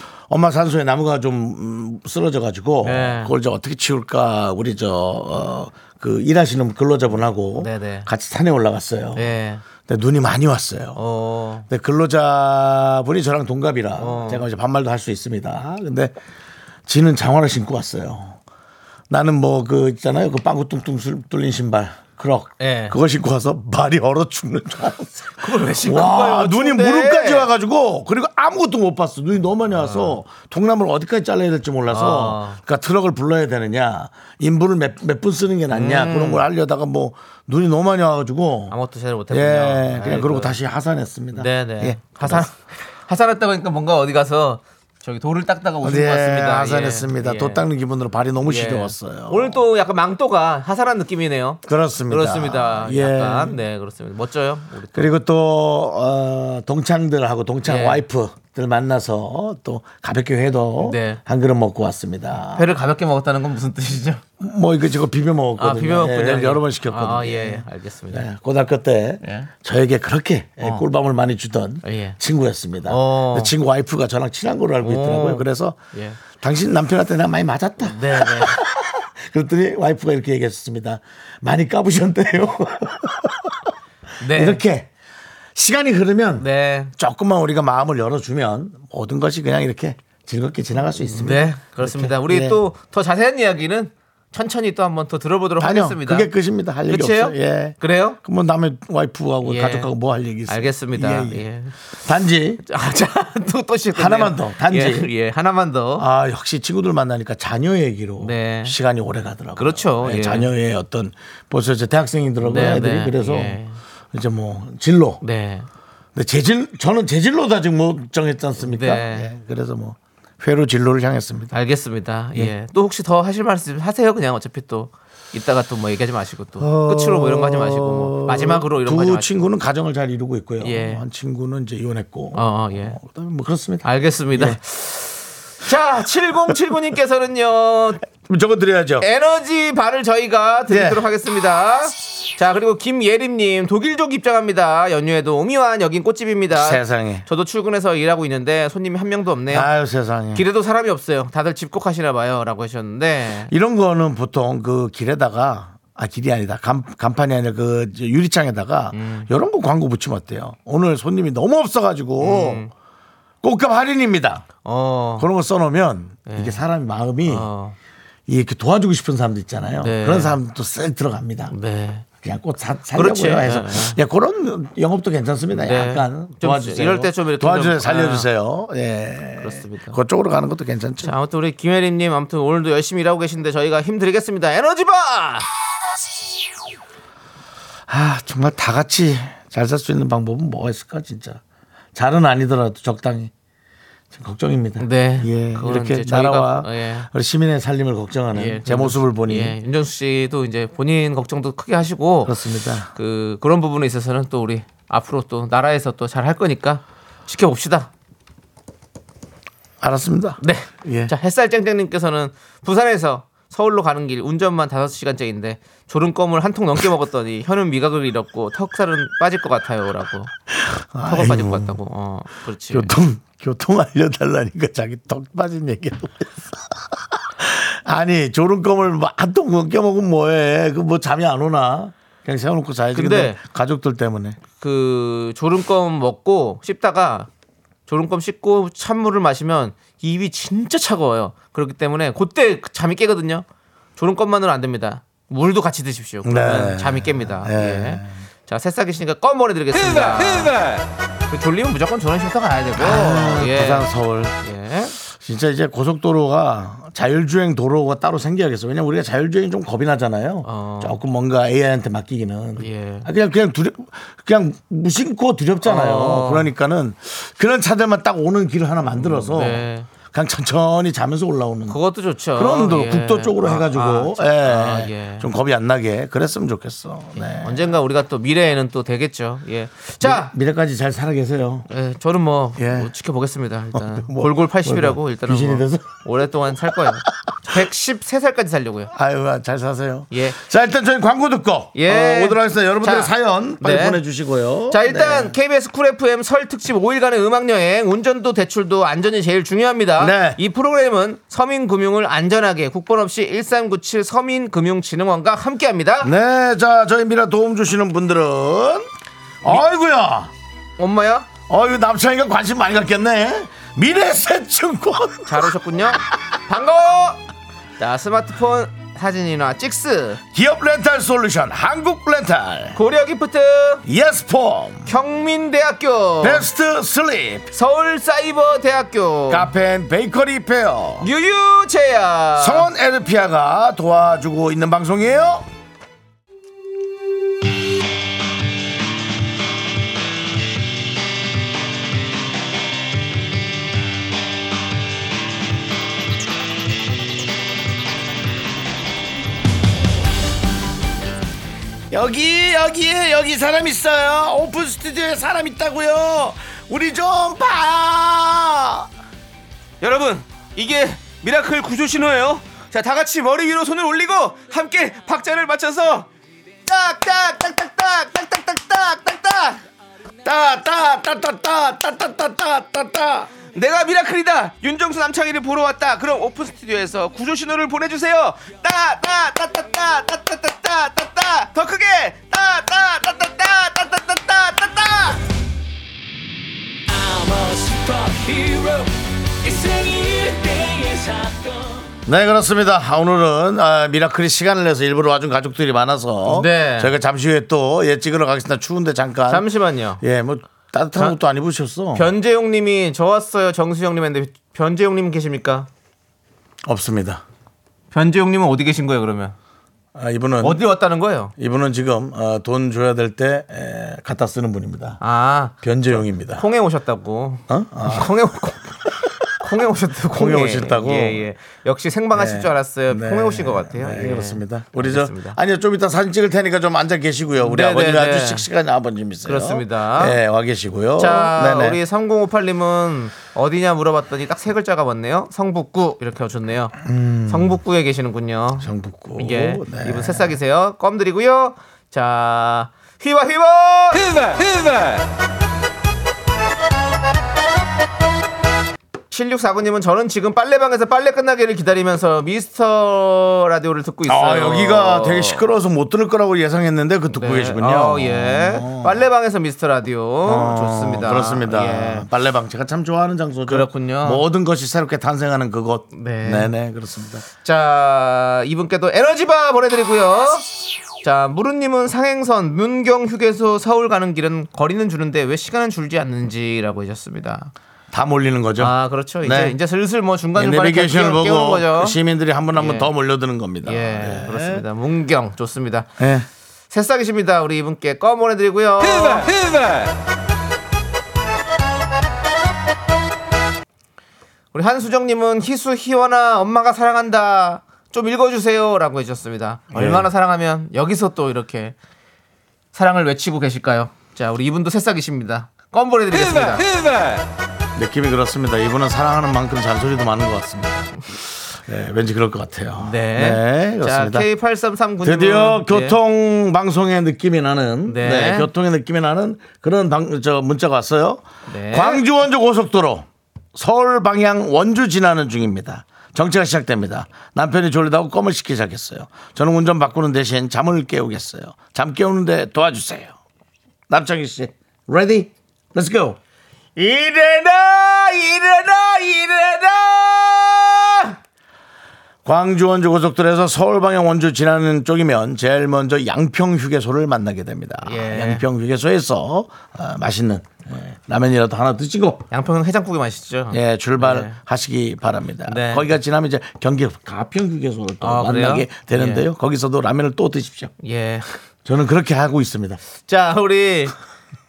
엄마 산소에 나무가 좀 음, 쓰러져가지고 네. 그걸 저 어떻게 치울까 우리 저그 일하시는 근로자분하고 네네. 같이 산에 올라갔어요. 네. 근데 눈이 많이 왔어요. 어. 네, 근데 근로자분이 저랑 동갑이라 어. 제가 이제 반말도 할 수 있습니다. 근데 지는 장화를 신고 왔어요. 나는 뭐 그 있잖아요. 그 빵구 뚱뚱 술- 뚫린 신발. 크럭. 예. 그거 신고 와서 말이 얼어 죽는 줄 알았어요. 그걸 왜 신고 와, 가요, 눈이 추운데? 무릎까지 와가지고 그리고 아무것도 못 봤어. 눈이 너무 많이 와서 통나무를 어디까지 잘라야 될지 몰라서 아. 그러니까 트럭을 불러야 되느냐 인분을 몇 몇 분 쓰는 게 낫냐 음. 그런 걸 하려다가 뭐 눈이 너무 많이 와가지고 아무것도 제대로 못했군요. 예, 그냥 아이고. 그러고 다시 하산했습니다. 네네. 예, 하산 하산했다고 하니까 뭔가 어디 가서 저기 돌을 닦다가 오신 예, 것 같습니다. 하산했습니다. 예. 또 닦는 기분으로 발이 너무 예. 시려웠어요. 오늘 또 약간 망토가 하산한 느낌이네요. 그렇습니다. 그렇습니다. 예. 약간 네 그렇습니다. 멋져요. 우리 또. 그리고 또 어, 동창들하고 동창 예. 와이프들 만나서 또 가볍게 회도 네. 한 그릇 먹고 왔습니다. 회를 가볍게 먹었다는 건 무슨 뜻이죠? 뭐 이거 지금 비벼 먹었거든요. 아 비벼 먹군요. 예, 여러 번 시켰거든요. 아, 예, 알겠습니다. 예, 고등학교 때 예. 어. 저에게 그렇게 예, 꿀밤을 많이 주던 예. 친구였습니다. 어. 근데 친구 와이프가 저랑 친한 걸로 알고 있더라고요. 오. 그래서 예. 당신 남편한테 내가 많이 맞았다. 네, 네. 그랬더니 와이프가 이렇게 얘기했습니다. 많이 까부셨대요. 네. 이렇게 시간이 흐르면 네. 조금만 우리가 마음을 열어주면 모든 것이 그냥 이렇게 즐겁게 지나갈 수 있습니다. 네, 그렇습니다. 이렇게. 우리 예. 또 더 자세한 이야기는 천천히 또 한번 더 들어보도록 아니요, 하겠습니다. 그게 끝입니다. 할 얘기 끝이에요? 없어요. 예. 그래요? 그럼 뭐 남의 와이프하고 예. 가족하고 뭐 할 얘기 있어요? 알겠습니다. 예, 예. 예. 단지 아, 자, 또, 또 시작됐네요. 하나만 더, 단지. 예, 예, 하나만 더. 아 역시 친구들 만나니까 자녀 얘기로 네. 시간이 오래 가더라고요. 그렇죠. 예. 자녀의 어떤 벌써 이제 대학생이더라고요. 네, 애들이 네. 그래서 예. 이제 뭐 진로. 네. 근데 재질 저는 재질로 다 지금 뭐 정했지 않습니까? 네. 예. 그래서 뭐 회로 진로를 향했습니다. 알겠습니다. 예. 또 혹시 더 하실 말씀 하세요. 그냥 어차피 또 이따가 또 뭐 얘기하지 마시고 또 끝으로 뭐 이런 거 하지 마시고 뭐 마지막으로 이런 거 하지 어, 두 마시고. 친구는 가정을 잘 이루고 있고요. 예. 한 친구는 이제 이혼했고. 어, 어, 예. 어, 예. 그다음에 뭐 그렇습니다. 알겠습니다. 자, 7079님께서는요. 저거 드려야죠. 예. 에너지 바를 저희가 드리도록 예. 하겠습니다. 자, 그리고 김예림님, 독일족 입장합니다. 연휴에도 오미완 여긴 꽃집입니다. 세상에. 저도 출근해서 일하고 있는데 손님이 한 명도 없네요. 아유 세상에. 길에도 사람이 없어요. 다들 집콕하시나 봐요라고 하셨는데 이런 거는 보통 그 길에다가 아 길이 아니다 간, 간판이 아니라 그 이제 음. 유리창에다가 이런 거 광고 붙이면 어때요? 오늘 손님이 너무 없어가지고 꽃값 할인입니다. 음. 어. 네. 그런 거 써놓으면 이게 사람 마음이 어. 이렇게 그 도와주고 싶은 사람도 있잖아요. 네. 그런 사람도 쓱 들어갑니다. 네. 그냥 꽃 사, 그렇지. 살려고요 해서 네, 예, 그런 영업도 괜찮습니다. 네. 약간 좀 도와주세요. 이럴 때좀 이렇게 도와주세요, 좀- 살려주세요. 예, 그렇습니다. 그쪽으로 가는 것도 괜찮죠. 자, 아무튼 우리 김혜림님 아무튼 오늘도 열심히 일하고 계신데 저희가 힘드리겠습니다. 에너지바. 아 정말 다 같이 잘 살 수 있는 방법은 뭐가 있을까 진짜. 잘은 아니더라도 적당히. 좀 걱정입니다. 네. 예, 그건 이렇게 이제 저희가- 나라와 예. 우리 시민의 삶을 걱정하는 예, 제 모습을 보니 예, 윤정수 씨도 이제 본인 걱정도 크게 하시고 그렇습니다. 그 그런 부분에 있어서는 또 우리 앞으로 또 나라에서 또 잘 할 거니까 지켜봅시다. 알았습니다. 네. 예. 자, 햇살 쨍쨍님께서는 부산에서 서울로 가는 길 운전만 5시간째인데 졸음껌을 한 통 넘게 먹었더니 혀는 미각을 잃었고 턱살은 빠질 것 같아요라고. 턱을 아이고. 빠질 것 같다고. 어, 그렇지. 교통 교통 알려달라니까 자기 덕 빠진 얘기하고 있어. 아니 졸음껌을 뭐 한통 넘겨 먹으면 뭐해? 그 뭐 잠이 안 오나? 그냥 세워놓고 자야지. 근데, 근데 가족들 때문에 그 졸음껌 먹고 씹다가 졸음껌 씹고 찬물을 마시면 입이 진짜 차가워요. 그렇기 때문에 그때 잠이 깨거든요. 졸음껌만으로 안 됩니다. 물도 같이 드십시오. 그러면 네. 잠이 깹니다. 예. 예. 자, 새싹이시니까 껌 보내드리겠습니다. 그 졸리면 무조건 졸음쉼터 가야 되고. 예. 아, 부산 서울 예. 진짜 이제 고속도로가 자율주행 도로가 따로 생겨야겠어. 왜냐면 우리가 자율주행이 좀 겁이 나잖아요. 어. 조금 뭔가 AI한테 맡기기는. 예. 아, 그냥 그냥 두렵 그냥 무심코 두렵잖아요. 어. 그러니까는 그런 차들만 딱 오는 길을 하나 만들어서 네. 그냥 천천히 자면서 올라오는. 그것도 좋죠. 그런 도 예. 국도 쪽으로 아, 해가지고 아, 예. 아, 예. 좀 겁이 안 나게 그랬으면 좋겠어. 네. 언젠가 우리가 또 미래에는 또 되겠죠. 예. 자, 미래까지 잘 살아계세요. 예, 저는 뭐, 예. 뭐 지켜보겠습니다. 일단 뭐, 뭐, 골골 80이라고 일단은 귀신이 뭐 돼서? 오랫동안 살 거예요. 113살까지 살려고요. 아유 아, 잘 사세요. 예. 자 일단 저희 광고 듣고 예. 어, 오도록 하겠습니다. 여러분들의 자, 사연 빨리 네. 보내주시고요. 자 네. 일단 KBS 쿨 FM 설 특집 5일간의 음악 여행 운전도 대출도 안전이 제일 중요합니다. 네. 이 프로그램은 서민금융을 안전하게 국번 없이 1397 서민금융진흥원과 함께합니다. 네. 네, 자 저희 미라 도움 주시는 분들은 아이구야, 엄마야 아유 남창이가 관심 많이 갖겠네. 미래세증권. 잘 오셨군요. 반가워. 자 스마트폰 사진이나 찍스 기업 렌탈 솔루션 한국 렌탈 고려기프트 예스폼 경민대학교 베스트 슬립 서울사이버대학교 카페인 베이커리 페어 유유제야 성원 에르피아가 도와주고 있는 방송이에요. 여기 여기 여기 사람 있어요. 오픈 스튜디오에 사람 있다고요. 우리 좀 봐. 여러분 이게 미라클 구조 신호예요 자 다같이 머리 위로 손을 올리고 함께 박자를 맞춰서 딱딱딱딱딱딱딱딱딱딱딱 네. 따따따따따따따따따따 내가 미라클이다 윤정수 남창희를 보러 왔다 그럼 오픈 스튜디오에서 구조 신호를 보내주세요 따따따따따따따따따따 더 크게 따따따따따따따따따따 네 그렇습니다. 아, 오늘은 아, 미라클이 시간을 내서 일부러 와준 가족들이 많아서 네. 저희가 잠시 후에 또 예, 찍으러 가겠습니다. 추운데 잠깐 잠시만요 예 뭐 따뜻한 자, 옷도 안 입으셨어? 변재용님이 저 왔어요 정수영님 했는데 변재용님 계십니까? 없습니다. 변재용님은 어디 계신 거예요 그러면? 아, 이분은 어디 왔다는 거예요? 이분은 지금 어, 돈 줘야 될 때 갖다 쓰는 분입니다. 아 변재용입니다. 콩에 오셨다고. 어? 콩에 오- 콩- 콩에 오셨다고. 콩에 오셨다고? 예, 예. 역시 생방하실 네. 줄 알았어요. 네. 콩에 오신 것 같아요. 네, 예. 그렇습니다. 우리 알겠습니다. 저 아니요 좀 이따 사진 찍을 테니까 좀 앉아 계시고요. 우리 네, 아버님 네, 아주 네. 씩씩한 아버님이세요. 그렇습니다. 네, 와 계시고요. 자 네네. 우리 3058님은 어디냐 물어봤더니 딱 세 글자가 맞네요. 성북구 이렇게 오셨네요. 음. 성북구에 계시는군요. 정북구. 예. 네. 이분 새싹이세요. 껌 드리고요. 자, 휘바 휘바. 휘바 휘바. 7649님은 저는 지금 빨래방에서 빨래 끝나기를 기다리면서 미스터 라디오를 듣고 있어요. 아, 여기가 되게 시끄러워서 못 들을 거라고 예상했는데 그 듣고 네. 계시군요. 어, 어, 예. 빨래방에서 미스터 라디오 좋습니다. 그렇습니다. 뭐 예. 빨래방 제가 참 좋아하는 장소죠. 그렇군요. 모든 것이 새롭게 탄생하는 그곳. 어. 네. 네, 네, 그렇습니다. 자 이분께도 에너지바 보내드리고요. 자 무른님은 상행선 문경 휴게소 서울 가는 길은 거리는 주는데 왜 시간은 줄지 않는지라고 하셨습니다. 다 몰리는 거죠. 아 그렇죠. 이제 네. 이제 슬슬 뭐 중간 예, 중간에 내비게이션을 깨우는 보고 그 거죠. 시민들이 한 분 한 분 예. 더 몰려드는 겁니다. 예, 예. 그렇습니다. 문경 좋습니다. 예. 새싹이십니다. 우리 이분께 껌 보내드리고요. 우리 한수정님은 희수 희원아 엄마가 사랑한다. 좀 읽어주세요라고 해주셨습니다. 예. 얼마나 사랑하면 여기서 또 이렇게 사랑을 외치고 계실까요? 자, 우리 이분도 새싹이십니다. 껌 보내드리겠습니다. 느낌이 그렇습니다. 이분은 사랑하는 만큼 잔소리도 많은 것 같습니다. 네, 왠지 그럴 것 같아요. 네. 자, 그렇습니다. K8339님. 드디어 교통 방송의 느낌이 나는 네. 네. 교통의 느낌이 나는 그런 방, 저 문자가 왔어요. 네. 광주 원주 고속도로 서울 방향 원주 지나는 중입니다. 정체가 시작됩니다. 남편이 졸리다고 껌을 시키기 시작했어요. 저는 운전 바꾸는 대신 잠을 깨우겠어요. 잠 깨우는데 도와주세요. 남창희 씨, ready? Let's go. 일어나, 일어나, 일어나! 광주 원주 고속도로에서 서울 방향 원주 지나는 쪽이면 제일 먼저 양평 휴게소를 만나게 됩니다. 예. 양평 휴게소에서 어, 맛있는 예, 라면이라도 하나 드시고 예, 양평은 해장국이 맛있죠? 예, 출발하시기 바랍니다. 네. 거기가 지나면 이제 경기 가평 휴게소를 또 아, 만나게 그래요? 되는데요. 예. 거기서도 라면을 또 드십시오. 예. 저는 그렇게 하고 있습니다. 자, 우리